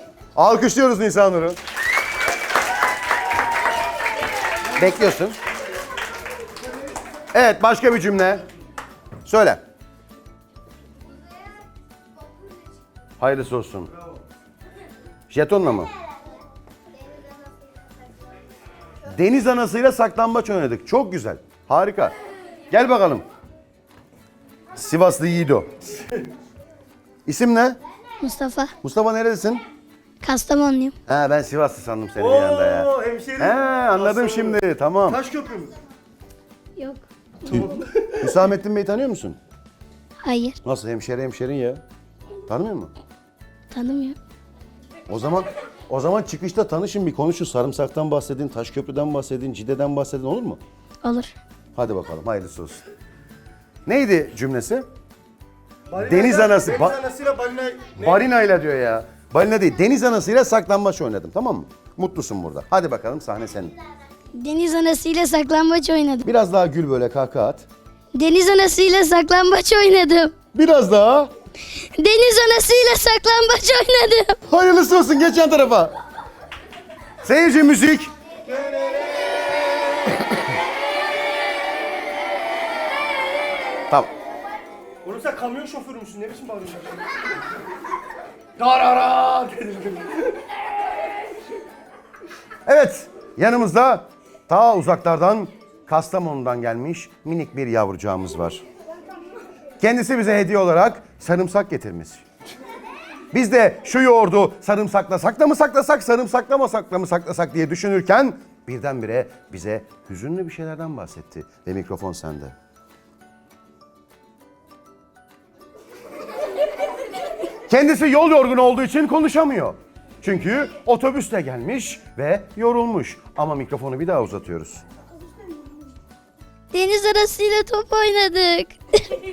Alkışlıyoruz Nisan Nur'u. Bekliyorsun. Evet başka bir cümle. Söyle. Hayırlısı olsun. Jetonla mı? Deniz anasıyla saklambaç oynadık. Çok güzel. Harika. Gel bakalım. Sivaslı Yiğido. İsim ne? Mustafa. Mustafa neredesin? Kastamonluyum. Ha ben Sivaslı sandım seni bir anda ya. Oo hemşerim. He anladım şimdi tamam. Taş köprü mü? Yok. Hüsamettin Bey'i tanıyor musun? Hayır. Nasıl hemşeri hemşerin ya? Tanımıyor musun? Tanımıyorum. O zaman o zaman çıkışta tanışın bir konuşun. Sarımsaktan bahsedin, Taşköprü'den bahsedin, Cide'den bahsedin olur mu? Olur. Hadi bakalım hayırlısı olsun. Neydi cümlesi? Deniz anası, Deniz ba- anasıyla balina. Ne? Balina ile diyor ya. Balina değil. Deniz anasıyla saklambaç oynadım tamam mı? Mutlusun burada. Hadi bakalım sahne senin. Deniz anasıyla saklambaç oynadım. Biraz daha gül böyle kahkaha at. Deniz anasıyla saklambaç oynadım. Biraz daha. Deniz anasıyla saklambaç oynadım. Hayırlısı olsun geç yan tarafa. Seyirci müzik. tamam. Sen kamyon şoförü müsün? Ne biçim bağırıyorsun? Darara dedim. Evet yanımızda ta uzaklardan Kastamonu'dan gelmiş minik bir yavrucağımız var. Kendisi bize hediye olarak sarımsak getirmiş. Biz de şu yoğurdu sarımsaklasak da mı saklasak, sarımsaklamasak da mı saklasak diye düşünürken birdenbire bize hüzünlü bir şeylerden bahsetti. Ve mikrofon sende. Kendisi yol yorgunu olduğu için konuşamıyor. Çünkü otobüsle gelmiş ve yorulmuş. Ama mikrofonu bir daha uzatıyoruz. Deniz anasıyla top oynadık.